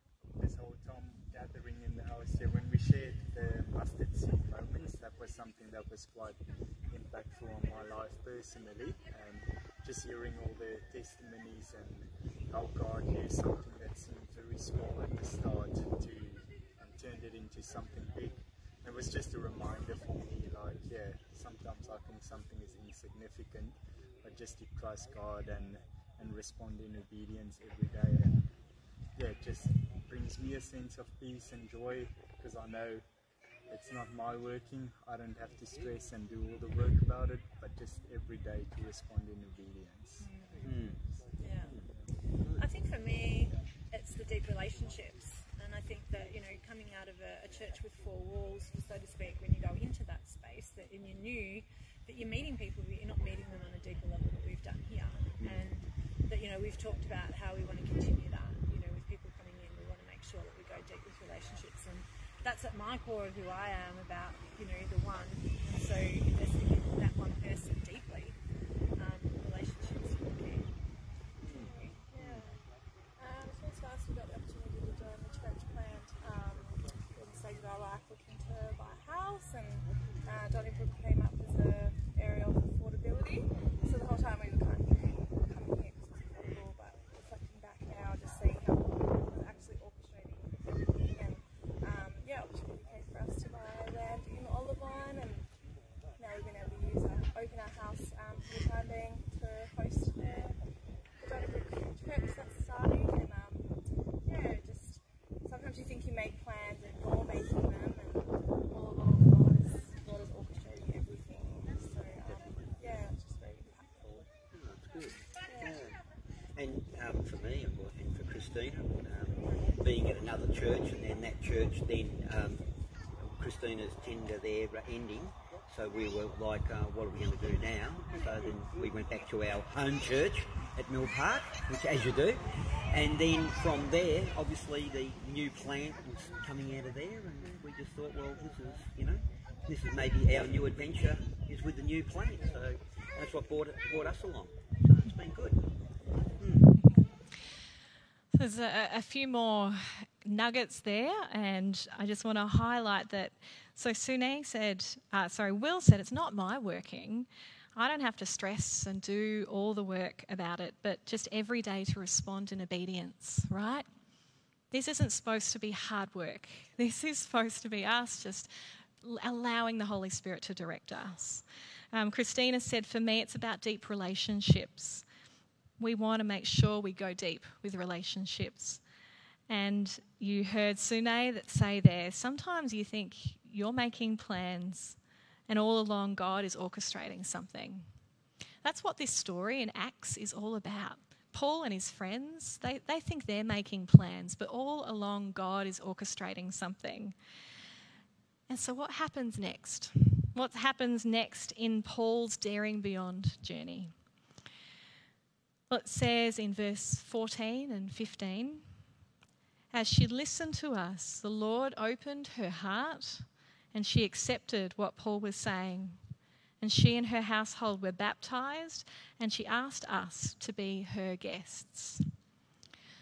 this whole time gathering in the house here, when we shared the mustard seed moments, that was something that was quite impactful on my life personally. And just hearing all the testimonies and how God used something that seemed very small at the start to and turned it into something big. It was just a reminder for me, like, yeah, sometimes I think something is insignificant, but just to trust God and, and respond in obedience every day. And yeah, it just brings me a sense of peace and joy because I know it's not my working. I don't have to stress and do all the work about it, but just every day to respond in obedience. Mm. Yeah. I think for me, it's the deep relationships. And I think that, you know, coming out of a, a church with four walls, so to speak, when you go into that space, that and you knew that you're meeting people, but you're not meeting them on a deeper level that we've done here. And that, you know, we've talked about how we want to continue that. You know, with people coming in, we want to make sure that we go deep with relationships. That's at my core of who I am about, you know, the one. So investing in that one person deeply, um, relationships with key. Yeah. Um, since last we got the opportunity to join the church plant um, in the stage of our life looking to buy a house and uh, Donnybrook came up as an area of affordability. So the whole time we were kind of coming here because it's affordable, but reflecting back now, just seeing how God was actually orchestrating everything and um, yeah, opportunity came for us to buy land in Olivine and now we've been able to use our, open our house um, for the time being to host the, the Donnybrook church that's starting and um, yeah, just sometimes you think you make plans and you're making them and all along God is, God is orchestrating everything. So um, yeah, it's just very impactful. That's good. Yeah. And um, for me and for- and for Christina, um, being at another church and then that church then um, Christina's tender there ending. So we were like, uh, what are we going to do now? So then we went back to our home church at Mill Park, which as you do. And then from there, obviously the new plant was coming out of there and we just thought, well, this is, you know, this is maybe our new adventure is with the new plant. So that's what brought, brought us along. So it's been good. There's a, a few more nuggets there, and I just want to highlight that. So Sune said, uh, sorry, Will said, it's not my working. I don't have to stress and do all the work about it, but just every day to respond in obedience, right? This isn't supposed to be hard work. This is supposed to be us just allowing the Holy Spirit to direct us. Um, Christina said, for me, it's about deep relationships we want to make sure we go deep with relationships. And you heard Sune that say there, sometimes you think you're making plans and all along God is orchestrating something. That's what this story in Acts is all about. Paul and his friends, they, they think they're making plans, but all along God is orchestrating something. And so, what happens next? What happens next in Paul's daring beyond journey? Well, it says in verse 14 and 15 As she listened to us, the Lord opened her heart and she accepted what Paul was saying. And she and her household were baptized, and she asked us to be her guests.